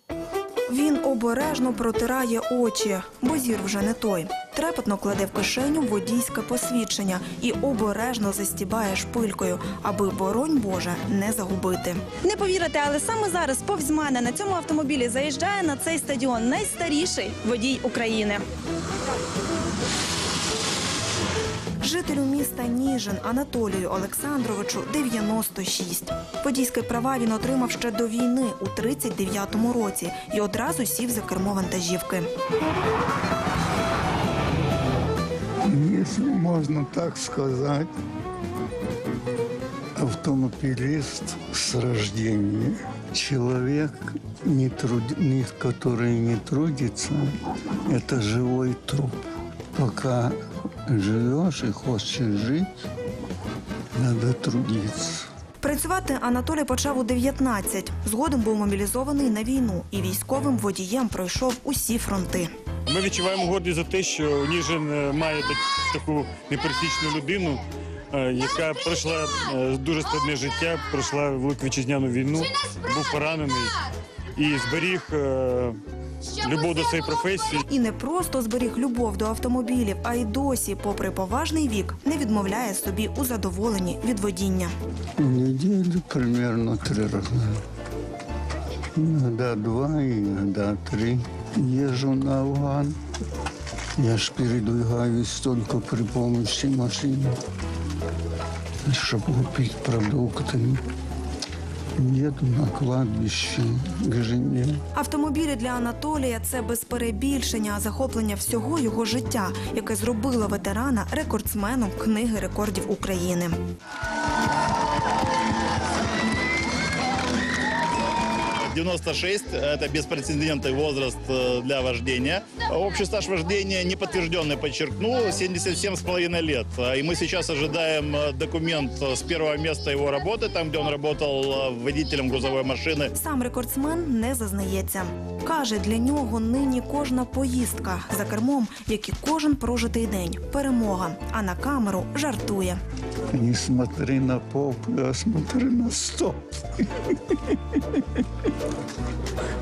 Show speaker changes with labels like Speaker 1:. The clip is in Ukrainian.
Speaker 1: Він обережно протирає очі, бо зір вже не той. Трепетно кладе в кишеню водійське посвідчення і обережно застібає шпилькою, аби, боронь Боже, не загубити.
Speaker 2: Не повірите, але саме зараз повз мене на цьому автомобілі заїжджає на цей стадіон найстаріший водій України.
Speaker 1: Жителю міста Ніжин Анатолію Олександровичу 96. Водійське права він отримав ще до війни у 39-му році і одразу сів за кермо вантажівки.
Speaker 3: Если можно так сказать, автомобилист с рождения. Человек, не труд- который не трудится, это живой труп. Пока живешь и хочешь жить, надо трудиться.
Speaker 1: Працювати Анатолій почав у 19. Згодом був мобілізований на війну і військовим водієм пройшов усі фронти.
Speaker 4: Ми відчуваємо гордість за те, що Ніжин е, має так, таку непересічну людину, е, яка пройшла е, дуже складне життя, пройшла велику вітчизняну війну, був поранений і зберіг любов до своєї професії.
Speaker 1: І не просто зберіг любов до автомобілів, а й досі, попри поважний вік, не відмовляє собі у задоволенні від водіння.
Speaker 3: В неделю примерно три раза. Иногда два, иногда три езжу на Афган. Я ж передвигаюсь только при помощи машины, щоб купить продукти Їду на кладбище к жене.
Speaker 1: Автомобілі для Анатолія це без перебільшення, а захоплення всього його життя, яке зробило ветерана рекордсменом книги рекордів України.
Speaker 5: 96 – это беспрецедентный возраст э, для вождения. Общий стаж вождения неподтвержденный, подчеркну, 77,5 лет. И мы сейчас ожидаем э, документ э, с первого места его работы, там, где он работал водителем грузовой машины.
Speaker 1: Сам рекордсмен не зазнається. Каже, для нього нині кожна поїздка за кермом, як і кожен прожитий день, перемога. А на камеру жартує.
Speaker 3: Не смотри на поп, а смотри на стоп.